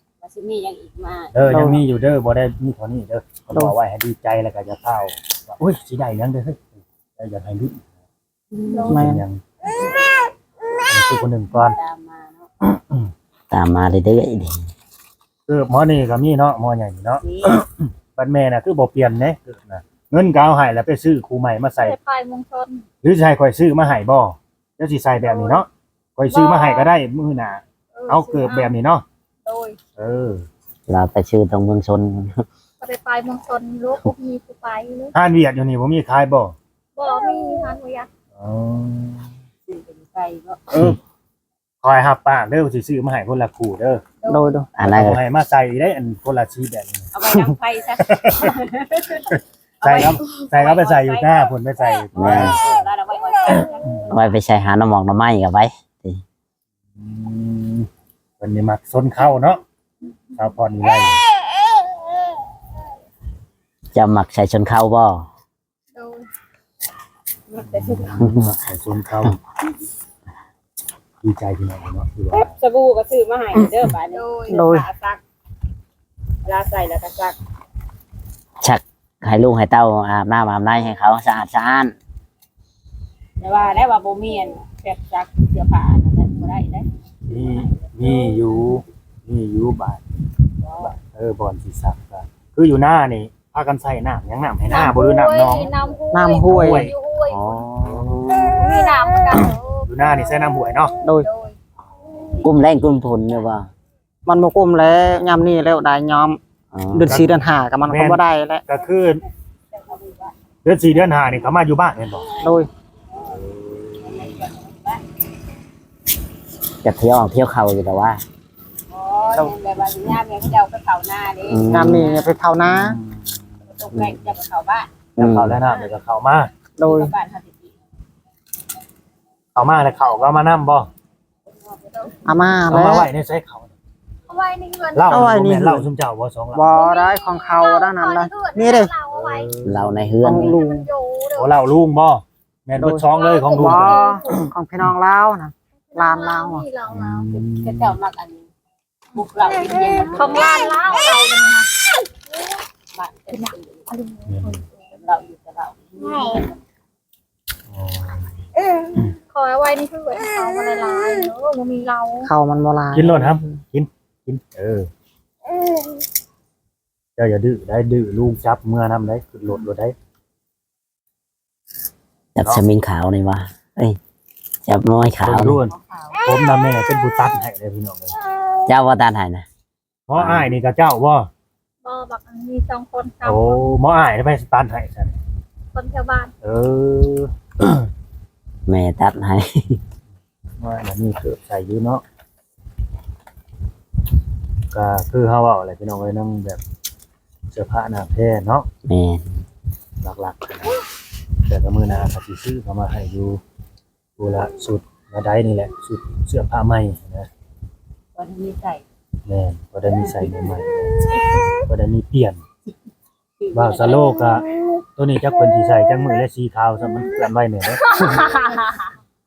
ว่าสิมีอย่างอีกมาเด้อยังมีอยู่เด้อบ่ได้มีเท่านี้เด้อเขาบอกไว้ให้ดีใจแล้วก็จะเข้าว่าอุ้ยสิได้หยังเด้อเฮ้ยแล้วอยากให้ลุ้นแม่เป็นนหยังนี่ คือคนหนึ่งก่อนตามมาเนาะตามมาเรื่อยๆดิคือหมอนี่ก็มีเนาะหมอใหญ่นี่เนาะนี่บัดแม่น่ะคือบ่เปลี่ยนเด้คือนะเงินก็เอาให้แล้วไปซื้อครูใหม่มาใส่ ใส่พายมงชนหรือสิให้ข่อยซื้อมาให้บ่เดี๋ยวสิใส่แบบนี้เนาะข่อยซื้อมาให้ก็ได้มื้อหน้าเอาเกิบแบบนี้เนาะโดยเออเราไปชื่อตรงเมืองชน ก็ได้พายมงชนลูกมีผู้ไปเลยห้านเวียดอยู่นี่บ่มีขายบ่บ่มีทานหัวยาอ๋อสิเป็น ไก่เนาะเออคอยหับปากเด้อสิซื้อมาให้คนละคู่เด้อโดยโดยอันนั้นก็เอาให้มาใส่ได้อันคนละชีแบบนี้เอาไปดังไฟซะใส่ครับใส่ครับไปใส่อยู่หน้าผลไปใส่เออแล้วเราไว้ไว้ไฟซะเอาไว้ไปใช้หาน้ำหมอกน้ำไม้กับไว้อืมวันนี้มักซนเข้าเนาะชาวพรนี่ไล่จะหมักใส่ชนเข้าบ่โดยแต่สุดมักใส่ซนเข้า ดีใจที่ไหนเนาะที่ว่าสบู่ก็ซื้อมาให้เด้อบาดนี้โดยโดยผ้าซักเวลาใส่แล้วก็ซักชักให้ลูกให้เต้าอาบน้ำอาบน้ำให้เขาสะอาดสะอ้านแต่ว่าได้ว่าบ่มีอันแบบซักเสื้อผ้านั่นแหละบ่ได้เด้มีมีอยู่มีอยู่บาทเออบอลสีสักก็คืออยู่หน้านี่พากันใส่น้ำหยังน้ำให้หน้าบ่หรือน้ำน้องน้ำห้วยน้ำห้วยอยู่ห้วยอ๋อมีน้ำเหมือนกัน อยู่หน้านี่ใส่น้ำหวยเนาะโดยโดยกุ้มแรงกุ้มผลเนี่ยว่ามันบ่กุมแล้วยามนี้แล้วได้ยอมอ๋อเดือน4เดือน5ก็มันก็บ่ได้แล้วก็คือเดือนสี่เดือนห้านี่เขามาอยู่บ้านเห็นบ่โดยจะเที่ยวออกเที่ยวเขาอยู่แต่ว่าอ๋อแบบว่าย่าแม่เขาเจ้าไปเผาหน้าเด้ยามนี้ไปเผานาตกแรกจะไปเผาบ้านแล้วเขาแล้วน้ำเดี๋ยวก็เขามาโดย บ้านเขาสิ เขามาแล้วเขาก็มานั่บ่อาม่าเอาแล้มาวไว้ในใช้เขาเอาไว้ในเงินเล่าเอาไว้นี่แม่นเล่าซุมเจ้าบ่สองเล่าบ่ได้ของเขาด้านนั้นเลยนี่เด้เราเอาไว้เราในเฮือนของลุงมันอยู่เด้อโอ้เล่าลุงบ่แม่นเบิดช่องเลยของลุงบ่ของพี่น้องลาวนะลานลาวอะที่เราเราเขาเจ้ามักอันนี้บุกเราเย็นๆของร้านเราเราเป็นไงบ้านเป็นหนักเราอยู่กับเรา ขอเอาไว้นี่คือไว้เขาอะไรลาย เนอะมันมีเราเขามันโบราณกินโลดครับ กิน กิน เออ เจ้าอย่าดื้อได้ดื้อลูกจับเมื่อนํได้ขึ้นรถรถได้ จับสมิงขาวนี่ว่าเอ้ย จับน้อยขาวรุ่นของเขาผมนำแม่เป็นผู้ตัดให้เลยพี่น้องเลยเจ้าว่าตาไหนนะหมออ้ายนี่กับเจ้าบ่บอบักอันมีสองคนสามโอ้คนหมออ้ายได้ไปสตันให้ซั่นคนแถวบ้านเออ แม่ตัดให้ ว่าอันนี้คือใส่อยู่เนาะก็คือเฮาเว้าอะไรพี่น้องเอ้ยนำแบบเสื้อผ้าหน้าแพร่เนาะแม่หลักๆนะแต่ก็มื้อหน้าก็สิซื้อเข้ามาให้อยู่ดูละสุดมาได้นี่แหละสุดเสื้อผ้าใหม่นะวันนี้ใส่แม่นบ่ได้มีใส่ใหม่ๆบ่ได้มีเปลี่ยนบ่าวสโลกอะตัวนี้จักเพิ่นสิใส่จังมือและสีขาวซะมันกันไว้แม่เด้